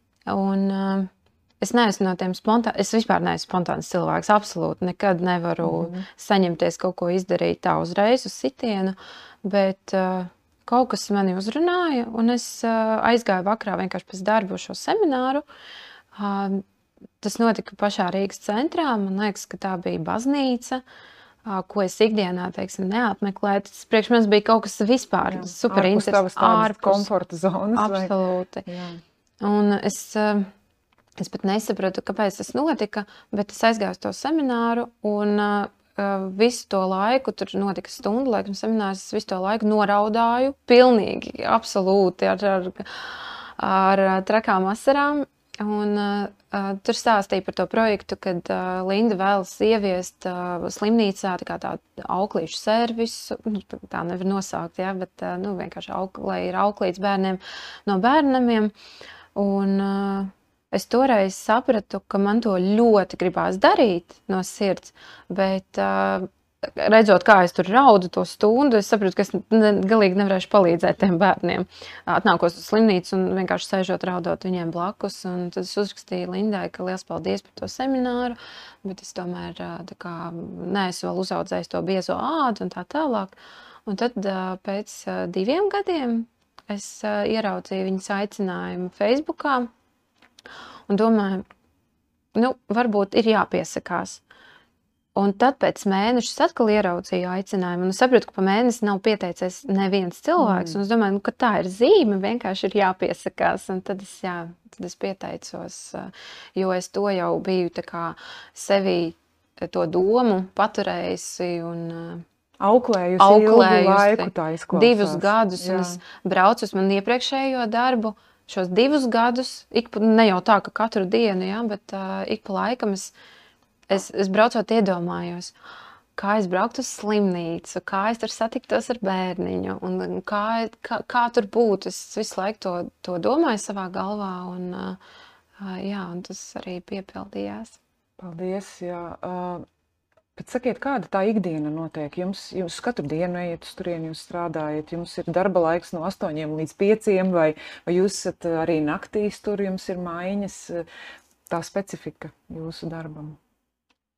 un Es neesmu no tiem spontāniem. Es vispār neesmu spontāns cilvēks. Absolūti nekad nevaru mm -hmm. saņemties kaut ko izdarīt tā uzreiz uz sitienu. Bet uh, kaut kas mani uzrunāja, un es uh, aizgāju vakarā vienkārši pēc darba uz šo semināru. Uh, tas notika pašā Rīgas centrā. Man liekas, ka tā bija baznīca. Uh, ko es ikdienā teiksim, neapmeklēju. Tas priekš manis bija kaut kas vispār super interesants. Ārpus komforta zonas. Absolūti. Un es Es pat nesapratu, kāpēc tas notika, bet es aizgāju uz to semināru. Un, visu to laiku, tur notika stundu laikam seminārs, es visu to laiku noraudāju, pilnīgi, absolūti ar, ar, ar trakām asarām. Un, uh, tur stāstīja par to projektu, kad uh, Linda vēlas ieviest uh, slimnīcā tā tādu auklīšu servisu. Nu, tā nevar nosaukt, ja, bet uh, nu, vienkārši auk, lai ir auklīts bērniem no bērnamiem. Un, uh, Es toreiz sapratu, ka man to ļoti gribās darīt no sirds, bet uh, redzot, kā es tur raudu to stundu, es sapratu, ka es ne, galīgi nevarēšu palīdzēt tiem bērniem. Atnākos uz slimnīcu un vienkārši sēžot, raudot viņiem blakus. Tad es uzrakstīju Lindai, ka liels paldies par to semināru, bet es tomēr kā, neesmu vēl uzaudzējis to biezo ādu un tā tālāk. Un tad pēc diviem gadiem es ieraudzīju viņas aicinājumu Facebookā un domāju, nu, varbūt ir jāpiesakās. Un tad pēc mēneša atkal ieraudzīju aicinājumu, es sapratu, ka pa mēnesi nav pieteicies neviens cilvēks. Mm. Es domāju, nu, ka tā ir zīme, vienkārši ir jāpiesakās. Un tad es, jā, tad es pieteicos, jo es to jau biju sevi to domu paturējusi. Un, auklējusi, auklējusi laiku, tā izklausās. Divus gadus, jā. un es braucu uz manu iepriekšējo darbu. Uh, šos divus gadus, ik, ne jau tā, ka katru dienu, ja, bet uh, ik pa laikam es, es, es braucot iedomājos, kā es brauktu uz slimnīcu, kā es tur satiktos ar bērniņu, un kā, kā, kā tur būtu. Es visu laiku to, to domāju savā galvā, un, uh, jā, un tas arī piepildījās. Paldies! Jā. Uh, Bet sakiet, kāda tā ikdiena notiek? Jums, jums katru dienu ejat uz turieni, jūs strādājat, jums ir darba laiks no 8 līdz 5, vai, vai jūs esat arī naktīs tur, jums ir maiņas, tā specifika jūsu darbam?